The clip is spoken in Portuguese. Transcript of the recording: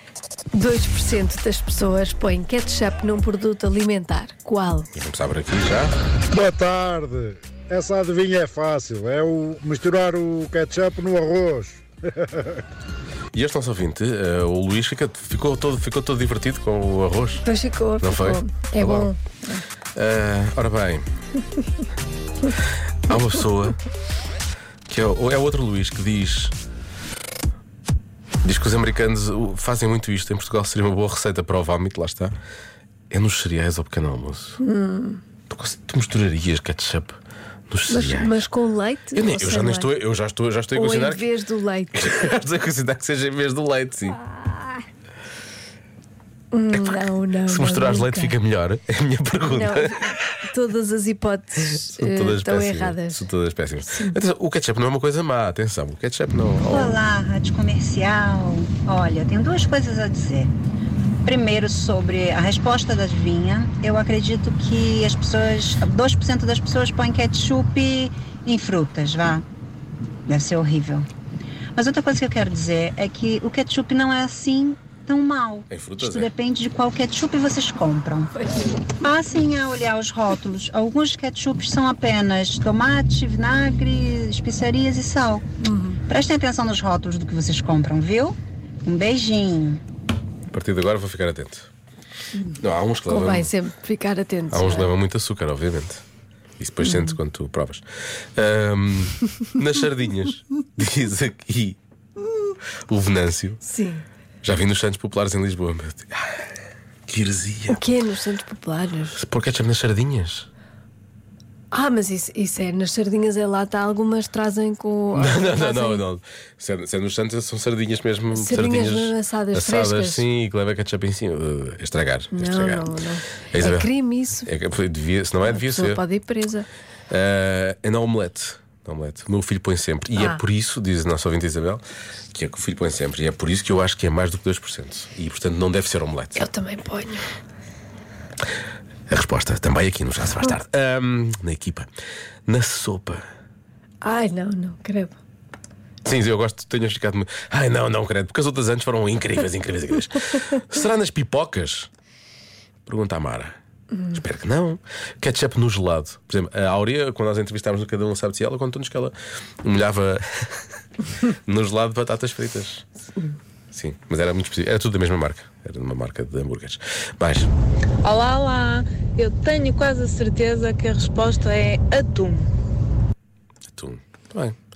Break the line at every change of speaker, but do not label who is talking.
2% das pessoas põem ketchup num produto alimentar. Qual?
E vamos abrir aqui já.
Boa tarde. Essa adivinha é fácil. É o misturar o ketchup no arroz.
E este nosso ouvinte, eh, o Luís, fica- ficou, todo, ficou todo divertido com o arroz.
Pois ficou,
Não
ficou.
foi? Tá
É
Olá.
bom.
Ah, ora bem, há uma pessoa que é, o- é outro Luís que diz. Diz que os americanos o- fazem muito isto. Em Portugal seria uma boa receita para o vómito, lá está. É nos cereais ao pequeno almoço. Tu, cons- tu misturarias ketchup nos
Mas,
cereais?
mas com leite?
eu, nem- eu
Ou sem
já nem
leite?
estou, eu já estou, já estou a
Ou em
considerar que,
vez do leite.
já estou a considerar que seja em vez do leite, sim.
Ah, Não, não.
Se
não,
misturares
nunca.
leite fica melhor, é a minha pergunta.
Não, todas as hipóteses
São
eh,
todas
estão
péssimas.
erradas.
São todas péssimas. Atenção, o ketchup não é uma coisa má, atenção. O ketchup não.
Olá, Rádio Comercial. Olha, eu tenho duas coisas a dizer. Primeiro, sobre a resposta da adivinha, eu acredito que as pessoas, 2% das pessoas põem ketchup em frutas, vá. Deve ser horrível. Mas outra coisa que eu quero dizer é que o ketchup não é assim tão mal.
Em frutas,
Isso
é.
depende de qual ketchup vocês compram. Passem a olhar os rótulos. Alguns ketchups são apenas tomate, vinagre, especiarias e sal. Prestem atenção nos rótulos do que vocês compram, viu? Um beijinho.
A partir de agora vou ficar atento. Não, há uns que levam.
Convém sempre ficar atentos.
Há uns
não
que
é?
levam muito açúcar, obviamente. Isso
Hum.
depois sente quando tu provas. Ahm, nas sardinhas, diz aqui o Venâncio.
Sim.
Já vi nos Santos Populares em Lisboa. Meu Deus. Ah, que heresia.
O que é nos Santos Populares?
Pôr ketchup nas sardinhas?
Ah, mas isso, isso é nas sardinhas é lata. Algumas trazem com.
Não, não,
trazem-
não, não. Se é- se é nos Santos são sardinhas mesmo.
Sardinhas assadas frescas.
sim, e que leva ketchup em cima. Uh, estragar.
Não,
estragar.
não, não.
A Isabel-
É crime isso.
É que foi- devia- se não é, devia
A pessoa
ser.
pode ir presa.
Ah, é na omelete. Na omelete. O meu filho põe sempre. E
Ah.
é por isso, diz a nossa ouvinte Isabel, que é que o filho põe sempre. E é por isso que eu acho que é mais do que 2%. E portanto não deve ser omelete.
Eu também ponho.
A resposta também aqui no Já Se Faz Tarde. Ahm, na equipa. Na sopa.
Ai, não, não, credo.
Sim, eu gosto, tenho ficado. muito- Ai, não, não, credo, porque as outras antes foram incríveis, incríveis, incríveis. Será nas pipocas? Pergunta a Mara.
Hum.
Espero que não. Ketchup no gelado. Por exemplo, a Áurea, quando nós a entrevistámos no Cada Um Sabe-se Ela, contou-nos que ela molhava no gelado de batatas fritas. Sim, mas era muito específico. Era tudo da mesma marca. Era de uma marca de hambúrgueres. Mais.
Olá, olá! Eu tenho quase a certeza que a resposta é atum.
Atum. Tá Bem.